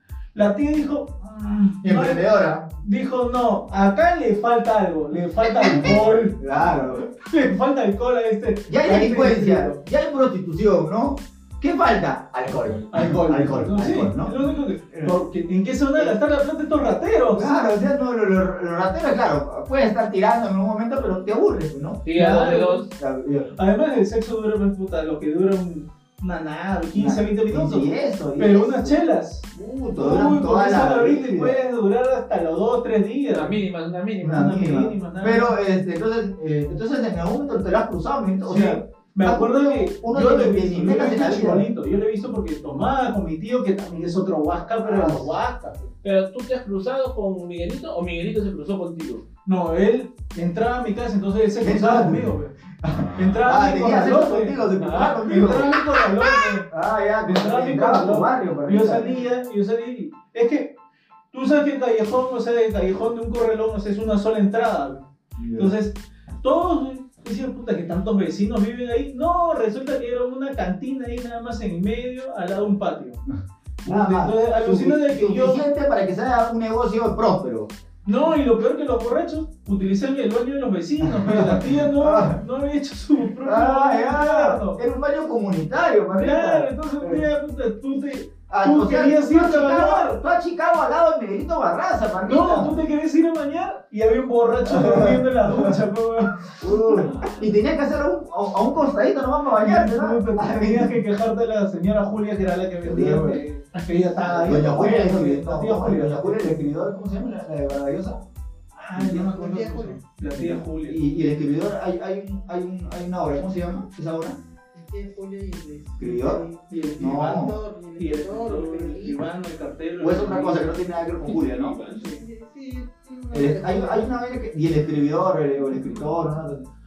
la tía dijo, "Ah, no, Emprendedora. dijo, no, acá le falta algo, le falta alcohol, Claro. le falta alcohol a este. Ya hay a este delincuencia, vecino". ya hay prostitución, ¿no? ¿Qué falta? Alcohol. Alcohol, Alcohol, Sí, alcohol, ¿no? Eh. lo único que- porque ¿En qué se van a gastar la plata estos rateros? Claro, o sea, no, lo- lo- los rateros, claro, pueden estar tirando en un momento, pero te aburres, ¿no? Sí, a dos de dos. O sea, yo- Además el sexo dura, pues, puta, lo que dura un, una nada, 15, 20 minutos. Y eso, y Pero eso. unas chelas. Puto, duran Uy, toda porque esa la ahorita y vida. puede durar hasta los 2, 3 días. Una mínima, una mínima. Una Una mínima. mínima, nada. Pero, este, entonces, eh, entonces en algún momento te lo has cruzado, ¿no? o Sí. sea, Me acuerdo que ah, uno yo de lo he los visto, yo lo primeros he en la visto vida. chibolito, yo lo he visto porque tomaba con mi tío, que también es otro huasca, pero Ah. los huasca. pues. Pero tú te has cruzado con Miguelito o Miguelito se cruzó contigo. No, él entraba a mi casa, entonces él se Entraba. cruzaba conmigo. pe. Entraba Ah, a mi tenía sexo corralón. pe. contigo, se cruzaba Ah, contigo. Entraba a mi corralón. pe. ah, ya, que Entraba a mi entraba a tu cuarto, barrio para Yo empezar. salía, yo salí. Es que tú sabes que el callejón, o sea, el callejón de un corralón, o sea, es una sola entrada. pe. Entonces, todos decían, puta, que tantos vecinos viven ahí. No, resulta que era una cantina ahí nada más en medio, al lado de un patio. Nada más. Entonces, alucina de que yo. Suficiente para que sea un negocio próspero. No, y lo peor que los borrachos utilizan el baño de los vecinos, pero la tía no, no había hecho su propio Ah, baño interno. ya. Era un baño comunitario, Marita. Claro, entonces un día, puta, tú te. Ah, tú o sea, querías tú ir a a Chicago, trabajar. tú a Chicago al lado de Miguelito Barraza, Marita. No, tú te querés ir a bañar y había un borracho durmiendo en la ducha, pues, weón. Uh, y tenías que hacerlo a un- a, a un costadito nomás para bañarte, Puta, ¿no? Tenías que quejarte a la señora Julia, que era la que vendía. Claro, que- Que ella estaba ahí. Doña Julia, el escribidor, La tía Julia. Doña Julia, el escribidor, ¿cómo se llama? La, la de Vargallosa. Ah, ya me acuerdo. Tía Julia. La tía Julia. Y, y el escribidor, hay, hay, un- hay, un, hay una obra, ¿cómo se llama esa obra? Tiene Julio y el ¿Escribidor? Y el No. Iván. Y el escritor, el el periodista. Iván, el cartero. O es otra cosa que no tiene nada que ver con Julia, ¿no? Sí, sí, sí, una El- hay, hay persona. una vaina que. Y el escribidor, el, o el escritor, ¿no?